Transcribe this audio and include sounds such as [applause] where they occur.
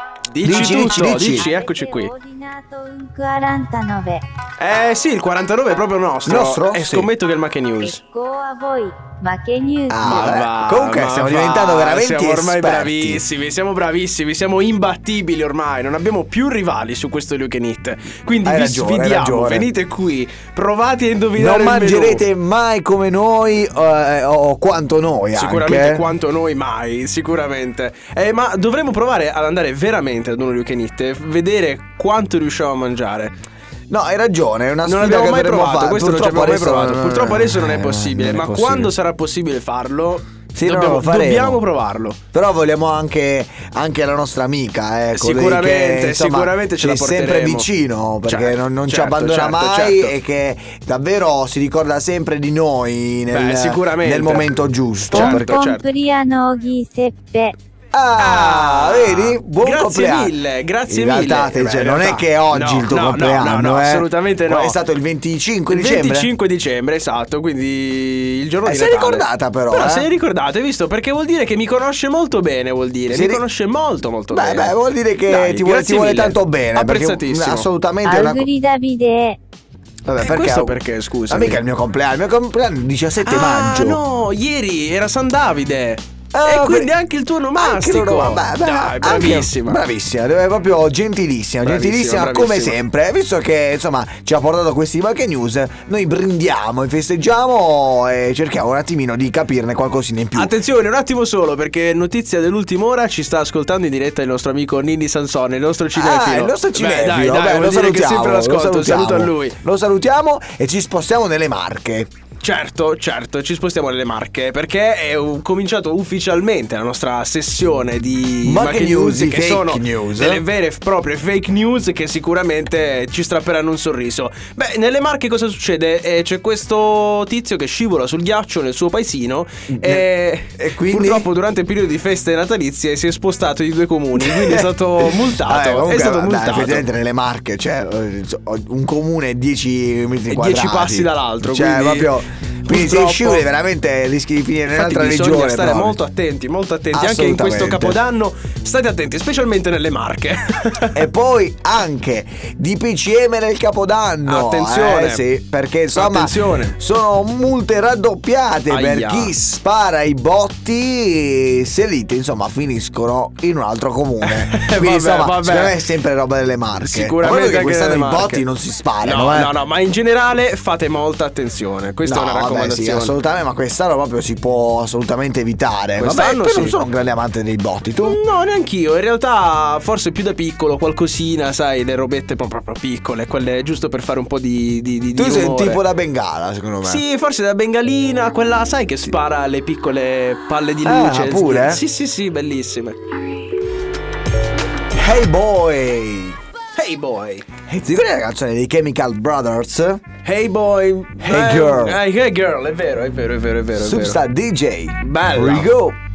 Dici, Dici, tutto, dici, dici, dici. avete eccoci qui. ordinato un 49. Eh sì, il 49 è proprio nostro. Nostro? E Sì. scommetto che è il Mache News. Ecco a voi, ma che news? Ah, vabbè. va, Comunque ma stiamo va, diventando veramente Siamo ormai esperti. bravissimi, siamo bravissimi, siamo imbattibili ormai, non abbiamo più rivali su questo Luke It. Quindi Hai vi ragione, hai sfidiamo, ragione. venite qui, provate a indovinare Non il menù. mangerete mai come noi eh, o, o quanto noi Sicuramente anche. quanto noi mai, sicuramente. Eh, ma dovremmo provare ad andare veramente ad uno Luke It, vedere quanto riusciamo a mangiare. No, hai ragione, è una non sfida abbiamo che mai dovremmo provato, fare. questo non ci Purtroppo abbiamo mai adesso provato. Purtroppo adesso non è eh, possibile, non è ma possibile. quando sarà possibile farlo, Sì, no, dobbiamo, lo faremo. dobbiamo provarlo. Però vogliamo anche, anche la nostra amica, eh, colei Sicuramente, che, insomma, sicuramente ce ci la è sempre porteremo. vicino perché Certo, non, non ci certo, abbandona certo, mai certo. e che davvero si ricorda sempre di noi nel, Beh, sicuramente. nel momento giusto. Certo, Buon perché- certo. compleanno Giuseppe. Ah, vedi? Buon grazie compleanno. mille, grazie In realtà, mille. te- Beh, cioè, in non realtà- è che è oggi no, il tuo no, no, compleanno, no, no, eh. assolutamente no. È stato il 25 Il dicembre. 25 dicembre, esatto, quindi il giorno Eh, di si è Natale. ricordata però, Però eh. se l'è ricordata, hai visto? Perché vuol dire che mi conosce molto bene, vuol dire. Si mi ri- conosce molto molto Beh, bene. beh, vuol dire che Dai, ti vuole, ti grazie vuole mille. tanto bene. perché Apprezzatissimo. Assolutamente è una co- Auguri Davide. Vabbè, Eh, perché? questo perché, scusa? Ma mica è il mio compleanno, il mio compleanno è il 17 ah, maggio. No, ieri era San Davide. Ah, e quindi per- anche il tuo Anche nomastico. loro, vabbè, beh, Dai, anche- bravissima. bravissima, è proprio gentilissima, Bravissima, gentilissima come bravissima. sempre. Visto che insomma ci ha portato questi Marche News, noi brindiamo e festeggiamo e cerchiamo un attimino di capirne qualcosina in più. Attenzione, un attimo solo, perché notizia dell'ultima ora ci sta ascoltando in diretta il nostro amico Nini Sansone, il nostro cinefilo. Ah, il nostro Beh, cinefilo, dai, dai, vabbè, vuol lo dire salutiamo, che sempre l'ascolto, lo un salutiamo, saluto a lui. Lo salutiamo e ci spostiamo nelle Marche. Certo, certo, ci spostiamo nelle marche perché è u- cominciato ufficialmente la nostra sessione di Marche news, che fake sono news. delle vere e proprie fake news che sicuramente ci strapperanno un sorriso. Beh, nelle marche cosa succede? Eh, c'è questo tizio che scivola sul ghiaccio nel suo paesino e, Mm, eh, e quindi? purtroppo durante il periodo di feste natalizie si è spostato di due comuni, quindi [laughs] è stato multato, Vabbè, Eh. Ah, ecco, comunque, è stato dai, multato. effettivamente nelle Marche, cioè, eh, un comune è 10 metri E quadrati. 10 passi dall'altro, Cioè, quindi, proprio. Quindi se purtroppo- scivoli veramente rischi di finire Infatti in un'altra bisogna regione. stare proprio. molto attenti, molto attenti anche in questo Assolutamente. capodanno. State attenti, specialmente nelle marche. E poi anche di PCM nel Capodanno. Attenzione. eh, sì, perché insomma Attenzione. sono multe raddoppiate per Aia. chi spara i botti se lite insomma finiscono in un altro [laughs] comune. Quindi Vabbè, insomma, vabbè. secondo me è sempre roba delle marche. [laughs] Sicuramente A meno che anche quest'anno nelle i Marche. botti non si sparano, No, eh. no, no, ma in generale fate molta attenzione. Questa No, è una vabbè, raccomandazione. sì, assolutamente, ma quest'anno proprio si può assolutamente evitare. Vabbè, Quest'anno io non sì. sono un grande amante dei botti, tu? No, neanch'io. In realtà, forse più da piccolo, qualcosina, sai, le robette proprio proprio piccole, quelle giusto per fare un po' di. di, di- di Tu sei un rumore. tipo da bengala, secondo me. Sì, forse da bengalina, quella, sai, che spara le piccole palle di Ah, luce. pure? Sì, sì, sì, bellissime. Hey boy! Hey boy. Ti ricordi la canzone dei Chemical Brothers? Hey boy. Hey Eh, girl. eh, Hey, girl, è vero, è vero, è vero, è vero. è vero. Substa DJ. Bella. Here we go.